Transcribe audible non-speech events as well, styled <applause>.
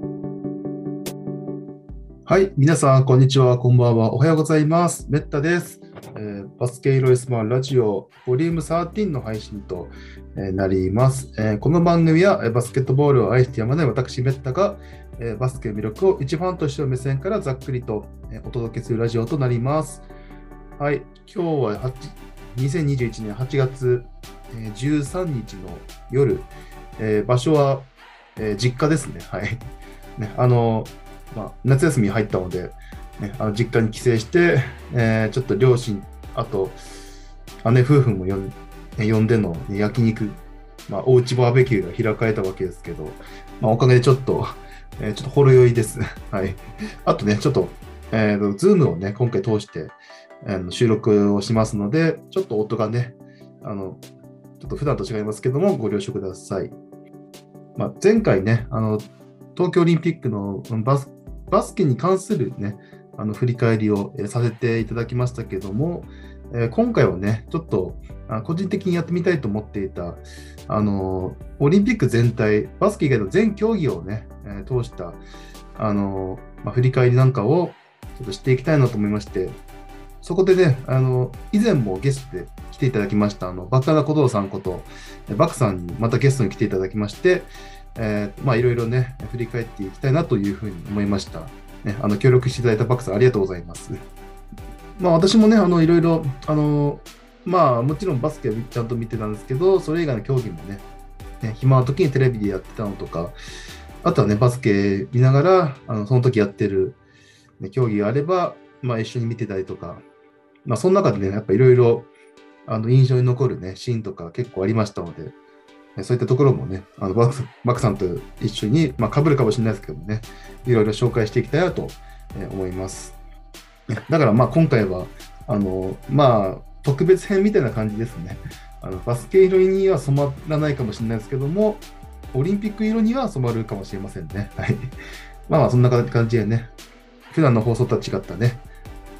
はい、皆さん、こんにちは、こんばんは、おはようございます。メッタです。えーバスケイロエスマラジオ、ボリューム13の配信と、えーなります、えーこの番組は、えーバスケットボールを愛してやまない私、メッタが、えーバスケの魅力を一ファンとしての目線からざっくりと、えーお届けするラジオとなります。はい、今日は8 2021年8月、えー13日の夜、えー場所は、えー実家ですね。はい。 <laughs> ね、あのまあ、夏休み入ったので、ね、あの実家に帰省して、えーちょっと両親あと姉夫婦も呼ん呼んでの焼肉、まあ、おうちバーベキューが開かれたわけですけど、まあ、おかげでちょっと、えーちょっとほろ酔いです。 <laughs> はい、あとねちょっと、えーと、ズームをね今回通して、あの収録をしますのでちょっと音がねあのちょっと普段と違いますけどもご了承ください。まあ、前回ねあの東京オリンピックのうんバスバスケに関するね、あの振り返りをえーさせていただきましたけども、えー今回はね、ちょっとあ個人的にやってみたいと思っていた、あのーオリンピック全体、バスケ以外の全競技をね、えー通した、あのーまあ振り返りなんかをちょっとしていきたいなと思いまして、そこでね、あの以前もゲストで来ていただきました、あのバカダ小僧さんこと、えーバクさんにまたゲストに来ていただきまして、えーまあいろいろね、振り返っていきたいなというふうに思いました。ね、あの協力していただいたパクさん、ありがとうございます。まあ、私もね、あのいろいろ、あのまあ、もちろんバスケはちゃんと見てたんですけど、それ以外の競技もね、ね暇な時にテレビでやってたのとか、あとはね、バスケ見ながら、あのその時やってる、ね、競技があれば、まあ、一緒に見てたりとか、まあ、その中でね、やっぱいろいろあの印象に残る、ね、シーンとか結構ありましたので、ねそういったところもね、あのバクさんバクさんと一緒に、まあ、被るかもしれないですけどもね、いろいろ紹介していきたいなとえー思います。だからまあ今回はあのまあ特別編みたいな感じですね。あのバスケ色には染まらないかもしれないですけども、オリンピック色には染まるかもしれませんね。はい。まあまあそんな感じでね、普段の放送とは違ったね、